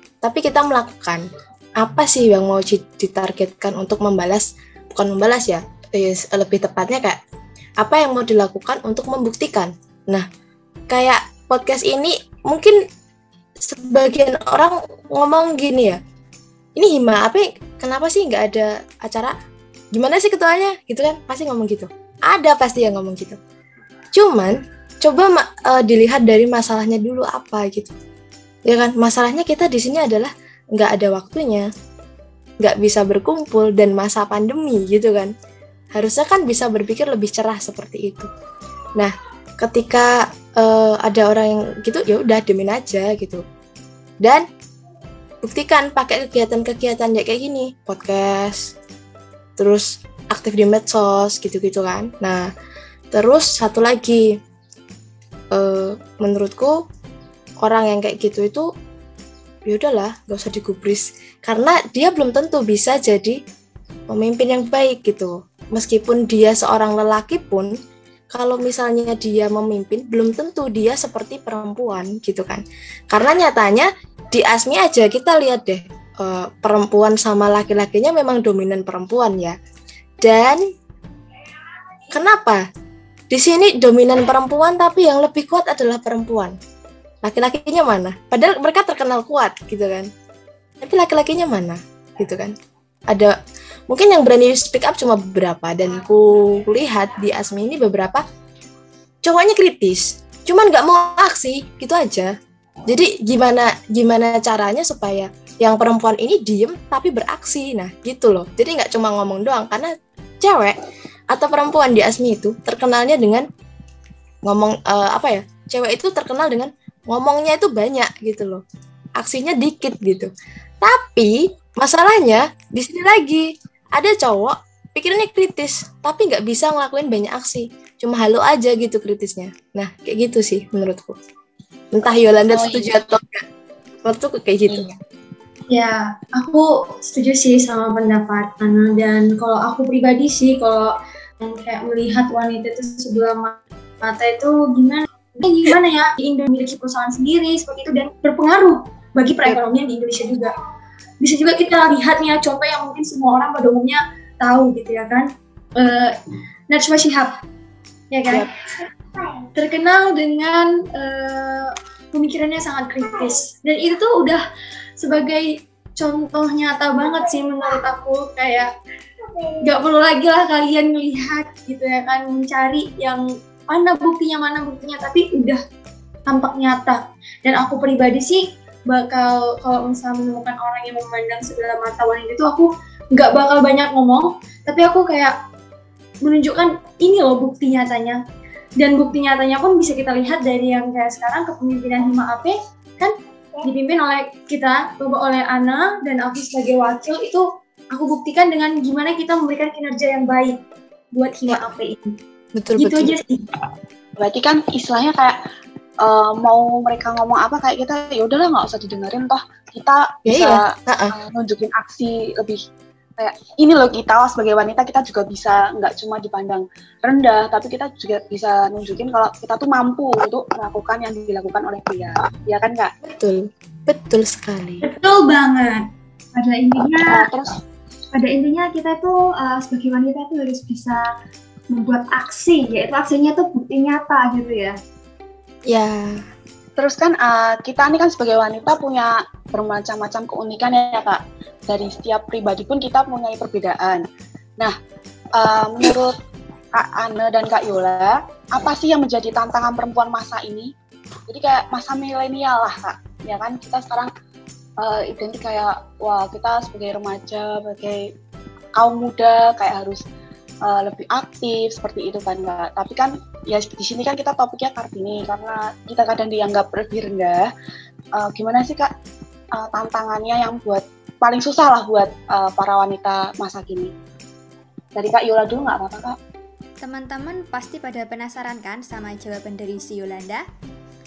tapi kita melakukan. Apa sih yang mau ditargetkan untuk membalas, bukan membalas ya, lebih tepatnya kayak apa yang mau dilakukan untuk membuktikan. Nah, kayak podcast ini mungkin sebagian orang ngomong gini ya ini hima apa kenapa sih nggak ada acara? Gimana sih ketuanya? Gitu kan pasti ngomong gitu. Ada pasti yang ngomong gitu. Cuman coba uh, dilihat dari masalahnya dulu apa gitu ya kan? Masalahnya kita di sini adalah nggak ada waktunya nggak bisa berkumpul dan masa pandemi gitu kan? Harusnya kan bisa berpikir lebih cerah seperti itu. Nah ketika uh, ada orang yang gitu ya udah demin aja gitu. Dan buktikan pakai kegiatan-kegiatan ya kayak gini podcast terus aktif di medsos gitu-gitu kan? Nah terus satu lagi uh, menurutku orang yang kayak gitu itu ya udahlah gak usah digubris. Karena dia belum tentu bisa jadi pemimpin yang baik gitu. Meskipun dia seorang lelaki pun kalau misalnya dia memimpin belum tentu dia seperti perempuan gitu kan. Karena nyatanya di ASMI aja kita lihat deh uh, perempuan sama laki-lakinya memang dominan perempuan ya. Dan kenapa? Di sini dominan perempuan tapi yang lebih kuat adalah perempuan. Laki-lakinya mana? Padahal mereka terkenal kuat gitu kan. Tapi laki-lakinya mana? Gitu kan. Ada mungkin yang berani speak up cuma beberapa dan ku lihat di Asmi ini beberapa cowoknya kritis. Cuman nggak mau aksi gitu aja. Jadi gimana gimana caranya supaya yang perempuan ini diem tapi beraksi nah gitu loh jadi nggak cuma ngomong doang karena cewek atau perempuan di Asmi itu terkenalnya dengan ngomong uh, apa ya cewek itu terkenal dengan ngomongnya itu banyak gitu loh. Aksinya dikit gitu. Tapi masalahnya di sini lagi ada cowok pikirnya kritis tapi nggak bisa ngelakuin banyak aksi. Cuma halo aja gitu kritisnya. Nah kayak gitu sih menurutku. Entah Yolanda oh, setuju iya. atau enggak menurutku kayak gitu. Iya. Ya, aku setuju sih sama pendapat Ana. Dan kalau aku pribadi sih kalau yang kayak melihat wanita itu sebelah mata itu gimana eh, gimana ya? Di Indonesia memiliki perusahaan sendiri seperti itu dan berpengaruh bagi perekonomian di Indonesia juga. Bisa juga kita lihat nih ya contoh yang mungkin semua orang pada umumnya tahu gitu ya kan? Uh, Najwa Shihab ya kan? Yep. terkenal dengan uh, pemikirannya sangat kritis. Dan itu tuh udah sebagai contoh nyata banget sih menurut aku kayak nggak perlu lagi lah kalian melihat gitu ya kan mencari yang mana buktinya mana buktinya tapi udah tampak nyata. Dan aku pribadi sih bakal kalau misalnya menemukan orang yang memandang sebelah mata wanita itu aku nggak bakal banyak ngomong. Tapi aku kayak menunjukkan ini loh bukti nyatanya. Dan bukti nyatanya pun bisa kita lihat dari yang kayak sekarang kepemimpinan Hima AP kan dipimpin oleh kita oleh Ana dan aku sebagai wakil itu aku buktikan dengan gimana kita memberikan kinerja yang baik buat Hima AP ini. Betul gitu betul. aja sih. Berarti kan istilahnya kayak uh, mau mereka ngomong apa kayak kita ya udahlah nggak usah didengerin toh. Kita ya, bisa iya. uh, nunjukin aksi lebih kayak ini loh kita sebagai wanita kita juga bisa nggak cuma dipandang rendah tapi kita juga bisa nunjukin kalau kita tuh mampu untuk melakukan yang dilakukan oleh pria ya kan kak? Betul. Betul sekali. Betul banget. Pada intinya nah, terus? pada intinya kita tuh uh, sebagai wanita tuh harus bisa membuat aksi yaitu aksinya tuh bukti nyata gitu ya. Ya. Terus kan uh, kita ini kan sebagai wanita punya bermacam-macam keunikan ya kak. Dari setiap pribadi pun kita punya perbedaan. Nah uh, menurut kak Anne dan kak Yola apa sih yang menjadi tantangan perempuan masa ini? Jadi kayak masa milenial lah kak. Ya kan kita sekarang uh, identik kayak wah kita sebagai remaja sebagai kaum muda kayak harus uh, lebih aktif seperti itu kan mbak tapi kan ya di sini kan kita topiknya kartini karena kita kadang dianggap lebih rendah uh, gimana sih kak uh, tantangannya yang buat paling susah lah buat uh, para wanita masa kini dari kak Yola dulu nggak apa-apa kak Teman-teman pasti pada penasaran kan sama jawaban dari si Yolanda?